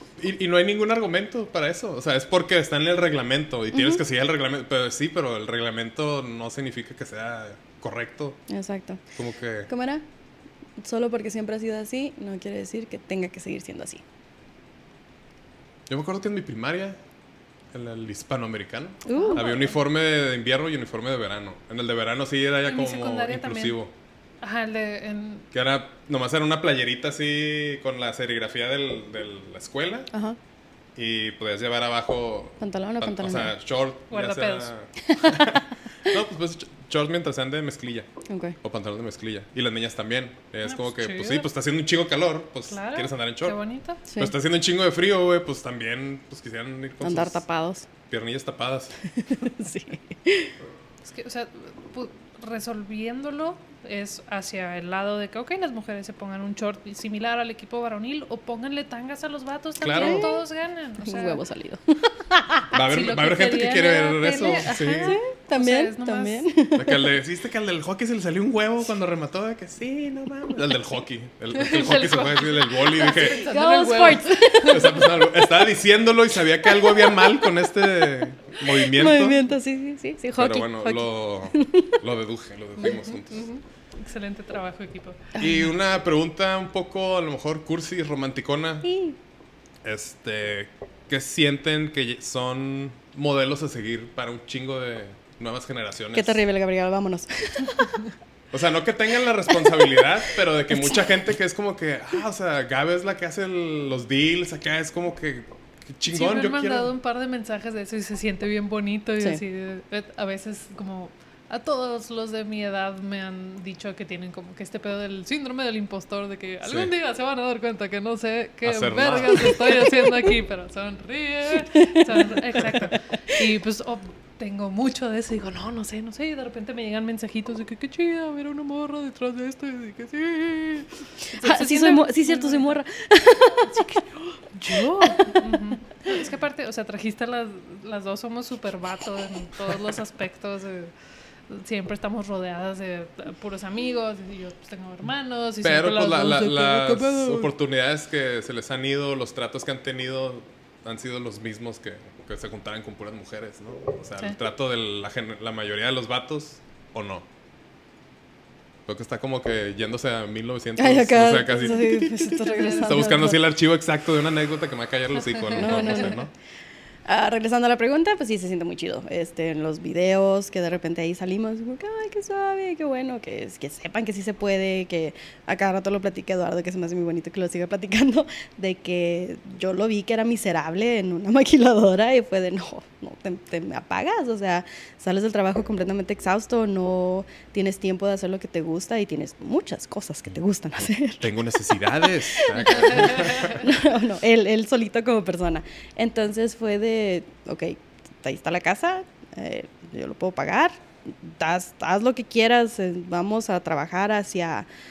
Y, y no hay ningún argumento para eso. O sea, es porque está en el reglamento y tienes que seguir el reglamento. Pero sí, pero el reglamento no significa que sea correcto. Exacto. Como que... ¿Cómo era? Solo porque siempre ha sido así, no quiere decir que tenga que seguir siendo así. Yo me acuerdo que en mi primaria, en el hispanoamericano, Uh, había uniforme de invierno y uniforme de verano. En el de verano sí era ya como secundaria también. inclusivo. Ajá, el de. en- Que era, nomás era una playerita así con la serigrafía del- de la escuela Ajá. y podías llevar abajo... ¿Pantalón o pan- pantalón? O sea, short. Guardapedos. sea- no, pues, pues shorts mientras sean de mezclilla Ok. o pantalón de mezclilla. Y las niñas también. Es Ah, como pues, que, pues sí, pues está haciendo un chingo de calor, pues Claro. quieres andar en Qué short. bonito. Sí. Pero está haciendo un chingo de frío, güey, pues también pues quisieran ir con Andar sus tapados. piernillas tapadas. sí. Es que, o sea, pu- resolviéndolo es hacia el lado de que, ok, las mujeres se pongan un short similar al equipo varonil o pónganle tangas a los vatos también, Claro. todos ganan. O Un sea, huevo salido. Va a haber, si va a haber gente que quiere ver eso. ajá. Sí. También, es nomás- también. Que al de, ¿Viste que al del hockey se le salió un huevo cuando remató? De que sí, no mames. El del hockey. El, el, El hockey se puede decir, el del boli. Dije, Go. Sports. o sea, pues, estaba diciéndolo y sabía que algo había mal con este movimiento. Movimiento, sí, sí, sí. Sí, hockey. Pero bueno, hockey. lo, lo deduje, lo dedujimos juntos. Excelente trabajo, equipo. Y una pregunta un poco, a lo mejor, cursi, romanticona. Sí. Este, ¿qué sienten que son modelos a seguir para un chingo de nuevas generaciones? Qué terrible, Gabriel. Vámonos. O sea, no que tengan la responsabilidad, pero de que mucha gente que es como que, ah, o sea, Gabe es la que hace el- los deals, acá es como que, que Sí, chingón, me yo han mandado quiero. un par de mensajes de eso y se siente bien bonito y Sí. así. A veces como a todos los de mi edad me han dicho que tienen como que este pedo del síndrome del impostor de que algún Sí. día se van a dar cuenta que no sé qué Hacer vergas nada. estoy haciendo aquí, pero sonríe. Sonr- Exacto. Y pues oh, tengo mucho de eso y digo, no, no sé, no sé. Y de repente me llegan mensajitos de que qué chida, ver una morra detrás de esto y de que sí. Ah, Se sí, siente soy sí, cierto, soy morra. Yo. Ujú. Es que aparte, o sea, trajiste las, las dos somos super vatos en todos los aspectos. eh, siempre estamos rodeadas de puros amigos y yo pues, tengo hermanos. Y Pero pues la- la- las ¿qué pedo? oportunidades que se les han ido, los tratos que han tenido han sido los mismos que, que se juntaran con puras mujeres, ¿no? O sea, Sí. el trato de la, la mayoría de los vatos o no. Creo que está como que yéndose a 1900, Ay, acá. o sea, casi... sí, pues, está buscando así el archivo exacto de una anécdota que me va a callar los. No, No, no, sé, no. Ah, regresando a la pregunta, pues sí, se siente muy chido. Este, en los videos que de repente ahí salimos, como que, ay, qué suave, qué bueno, que, que sepan que sí se puede, que a cada rato lo platica Eduardo, que se me hace muy bonito que lo siga platicando, de que yo lo vi que era miserable en una maquiladora y fue de, no, no, te, apagas, o sea, sales del trabajo completamente exhausto, no tienes tiempo de hacer lo que te gusta y tienes muchas cosas que te gustan hacer. Tengo necesidades. no, no, él, él solito como persona. Entonces fue de, ok, ahí está la casa, eh, yo lo puedo pagar, haz, haz lo que quieras, eh, vamos a trabajar hacia,